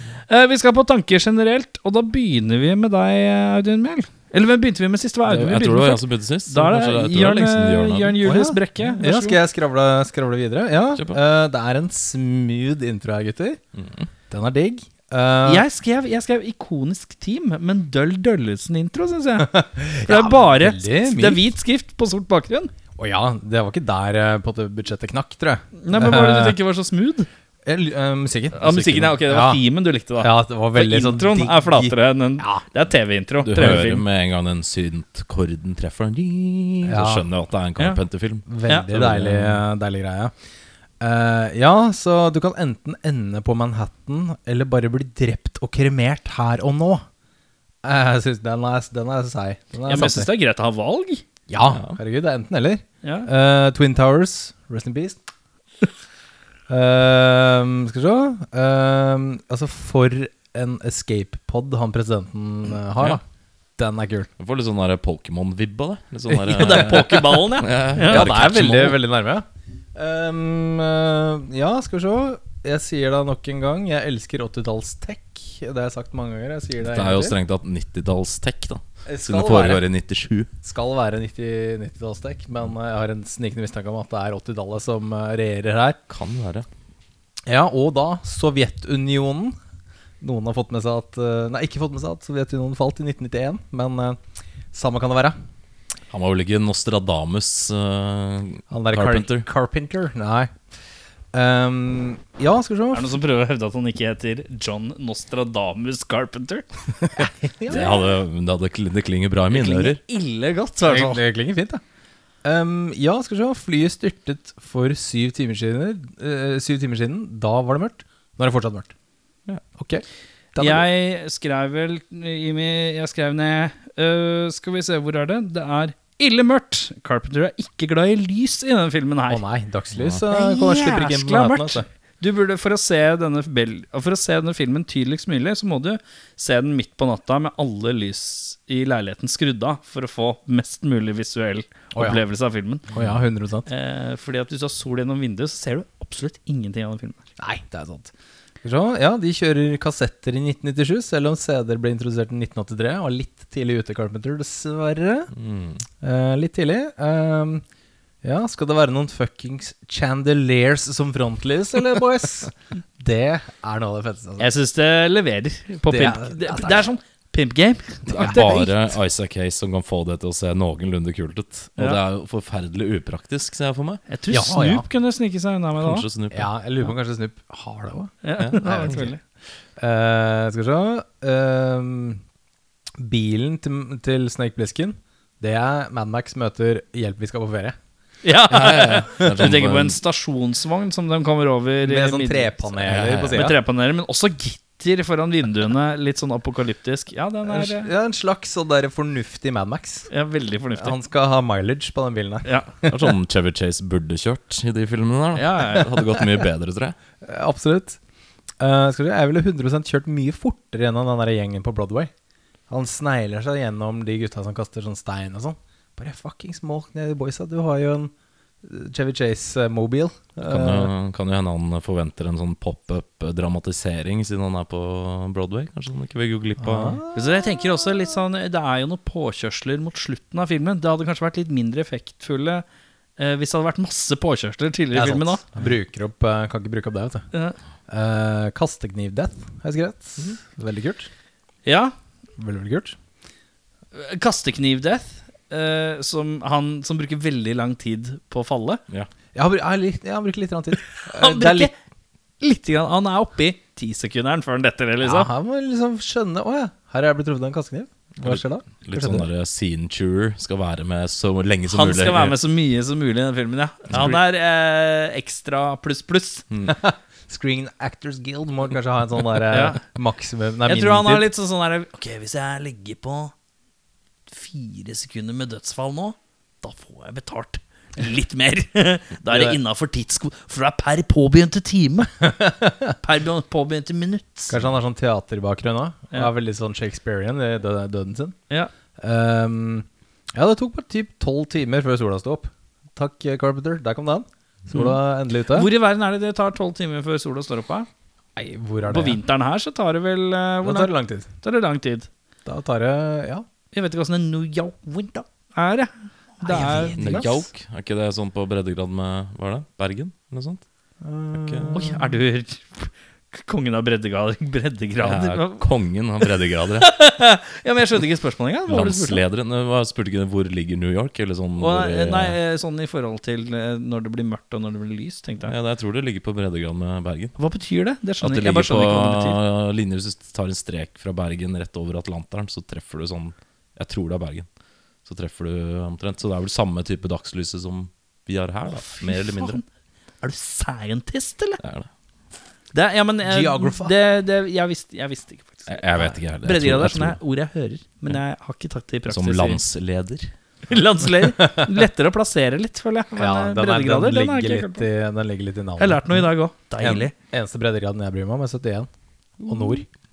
Eh, vi skal på tanker generelt, og da begynner vi med deg, Audun Mehl. Eller hvem begynte vi med sist? Det var Audun vi Jeg tror begynte med det var jeg først. som begynte sist. så Da er kanskje det jeg tror er lenge siden Jørn Jørn, hadde Jørn den. Julius Å, ja. Brekke. Vær Ja, så skal jeg skravle, skravle videre? Ja, Kjør på. eh, Det er en smooth intro her, gutter. Mm. Den er digg. god. Eh, jeg, skrev, jeg skrev 'ikonisk team', men døll Døllesen-intro, syns jeg. For det er bare veldig Det er mykt. hvit skrift på sort bakgrunn. Å ja, det var ikke der eh, på at budsjettet knakk, tror jeg. Nei, men Hva var det du tenker var så smooth? Eh, l- eh, musikken. Ja, musikken, ja, ok, Det var teamen du likte, da. Ja, det var veldig For sånn introen digg- er flatere enn en Ja. Det er TV-intro. Du hører TV-film. med en gang den synt-korden treffer den, så Ja. skjønner du at det er en Carpenter-film. Veldig Ja. deilig, deilig greie. Eh, ja, så du kan enten ende på Manhattan eller bare bli drept og kremert her og nå. Eh, jeg synes den er, den er seig. Den er Ja, men jeg saftig. syns det er greit å ha valg. Ja, herregud, det er enten eller. Ja. Eh, Twin Towers, Rest in Peace. Ehm, skal vi se Ehm, Altså, for en escape pod han presidenten eh, har, Ja. da. Den er kul. Du får litt sånn der Pokémon-vibb av det. Litt sånn der, Og det er pokerballen, ja. Ja, det er veldig, veldig nærme. Um, eh, ja, skal vi se. Jeg sier det nok en gang. Jeg elsker 80-talls-tech. Det har jeg sagt mange ganger. Jeg sier det, Det er jo en gang til. strengt tatt 90-talls-tech, da. Det Siden det skal foregår i 97. skal være 90 90-tallstech, men eh, jeg har en snikende mistanke om at det er 80-tallet som eh, regjerer her. Kan være. Ja, og da Sovjetunionen. Noen har fått med seg at eh, Nei, ikke fått med seg at Sovjetunionen falt i 1991, men eh, samme kan det være. Han var vel ikke Nostradamus eh, Han der Carpenter? Carpenter. Carpenter? Nei. Ehm, ja, skal vi Er det se. noen som prøver å hevde at han ikke heter John Nostradamus Carpenter? det, hadde, det, hadde, kl- det klinger bra i mine ører. ille godt. Det klinger fint, da. Ehm, ja, skal vi se. Flyet styrtet for syv timer siden. eh, syv timer siden. Da var det mørkt. Nå er det fortsatt mørkt. Ok. Den er god. Jeg skrev vel i mi- Jeg skrev ned øh, Skal vi se, hvor er det? Det er ille mørkt. Carpenter er ikke glad i lys i denne filmen her. Å nei, dagslys Det eh, er kan jeg slipper ikke inn på jæskla natten, mørkt. altså. Du burde, for å, se denne, bel- for å se denne filmen tydeligst mulig, så må du se den midt på natta med alle lys i leiligheten skrudd av, for å få mest mulig visuell Å ja. opplevelse av filmen. Å ja, 100 Eh, fordi at hvis du har sol gjennom vinduet, så ser du absolutt ingenting av den filmen. Nei, det er sant. Skal vi se. Ja, de kjører kassetter i 1997, selv om CD-er ble introdusert i 1983. Og litt tidlig ute, Carpenter, dessverre. Mm. Eh, litt tidlig. Ehm, ja, skal det være noen fuckings chandeliers som frontlys, eller, boys? det er noe av det feteste. Altså. Jeg syns det leverer på Det pimp. Det, er- det er det er sånn Pimp game. Det er bare Isaac Hayes som kan få det til å se noenlunde kult ut. Og Ja. det er jo forferdelig upraktisk, ser jeg for meg. Jeg tror Ja, Snoop ja. kunne snike seg unna med det òg. Kanskje Snoop. Ja, jeg lurer på om kanskje Snupp har det òg. Ja, Ja, det jeg var vet veldig. Eh, skal vi se Ehm, Bilen til, til Snake Blisken, det er Madmax møter 'Hjelp, vi skal på ferie'. ja. Det er Du tenker på en sånn, stasjonsvogn som de kommer over i Med sånn midten. trepaneler på Med sida. trepaneler, men også gitter foran vinduene. Litt sånn apokalyptisk. Ja, den er eh, Ja, en slags sånn der fornuftig Madmax. ja, veldig fornuftig. Han skal ha mileage på den bilen her. Ja, det er sånn Chevy Chase burde kjørt i de filmene der. da. ja, ja. Det hadde gått mye bedre, tror jeg. Eh, Absolutt. Eh, skal vi se, jeg ville 100 kjørt mye fortere gjennom den der gjengen på Broadway. Han snegler seg gjennom de gutta som kaster sånn stein og sånn. Bare fuckings mål ned i boysa. Du har jo en eh, Chevy Chase-mobil. Kan jo, kan jo hende han forventer en sånn pop-up-dramatisering siden han er på Broadway. Kanskje han ikke vil gå glipp av Ah. Så jeg tenker også litt sånn Det er jo noen påkjørsler mot slutten av filmen. Det hadde kanskje vært litt mindre effektfulle eh, hvis det hadde vært masse påkjørsler tidligere i filmen òg. Bruker opp, eh, kan ikke bruke opp det, vet du. Eh, Kastekniv-death har jeg skrevet. Mhm. Veldig kult. Ja. Veldig, veldig kult. Kastekniv-death, eh, som han som bruker veldig lang tid på å falle. Ja. Jeg har, bru- jeg har, litt- jeg har brukt litt grann tid. Eh, Han det er bruker litt- litt, grann, han er oppe i tisekunderen før han detter ned, Ja, liksom. her må jeg liksom skjønne Å ja, her har jeg blitt truffet av en kastekniv. Hva skjer da? Hva Litt skjedde? sånn der scene chewer. Skal være med så lenge som han mulig. skal være med så mye som mulig i den filmen, ja. Han er eh, ekstra pluss, pluss. Screen Actors Guild må kanskje ha en sånn der Ja. eh, maksimum Nei, Jeg tror han har minitid. litt sånn, sånn der Ok, hvis jeg legger på fire sekunder med dødsfall nå, da får jeg betalt. Litt mer. Da er det innafor tidsko... For det er per påbegynte time. Per påbegynte minutt. Kanskje han har sånn teaterbakgrunn òg. Og Ja. er veldig sånn Shakespearean i dø- døden sin. Ja. Ehm, ja, det tok bare typ tolv timer før sola sto opp. Takk, eh, Carpenter. Der kom den. Sola er endelig ute. Mm. Hvor i verden er det det tar tolv timer før sola står opp? her? Nei, hvor er det? På vinteren her så tar det vel eh, Da hvor tar lang, det lang tid. tar det lang tid. Da tar det Ja. Jeg vet ikke åssen en New York winter er, jeg. Det er jeg vet Med Jauk. Er ikke det sånn på breddegrad med Hva er det? Bergen? Eller noe sånt? Okay. Oi, er du kongen av breddegrader? Jeg breddegrader? er kongen av breddegrader. jeg. Ja, men jeg skjønte ikke spørsmålet engang. Hva var det du spurte om? Landslederen Nei, hva- Spurte ikke hvor ligger New York? Eller sånn Og, hvor i- eh, nei, eh, sånn i forhold til eh, når det blir mørkt og når det blir lys, tenkte jeg. ja, Jeg tror det ligger på breddegrad med Bergen. Hva betyr det? Det At skjønner jeg. det Jeg bare ligger skjønner ikke hva det betyr. på eh, linjer Hvis du tar en strek fra Bergen rett over Atlanteren, så treffer du sånn Jeg tror det er Bergen. Så treffer du omtrent. Så det er vel samme type dagslyset som vi har her, da. Fy Mer eller mindre. faen. Er du scientist, eller? Det er det. Det, ja, men, eh, Geographer. Det, det, jeg, visste, jeg visste ikke, faktisk. Jeg, jeg vet ikke heller. Jeg Breddegrader tror- er sånn jeg jeg- ord jeg hører, men jeg har ikke tatt det i tror- praksis. Som landsleder. Landsleder. Lettere å plassere litt, føler jeg. Men ja eh, den, er, den, breddegrader, den, har ligger jeg ikke litt hørt på. i, den ligger litt i navnet. Jeg har lært noe i dag òg. En, eneste breddegraden jeg bryr meg om, er 71. Og nord.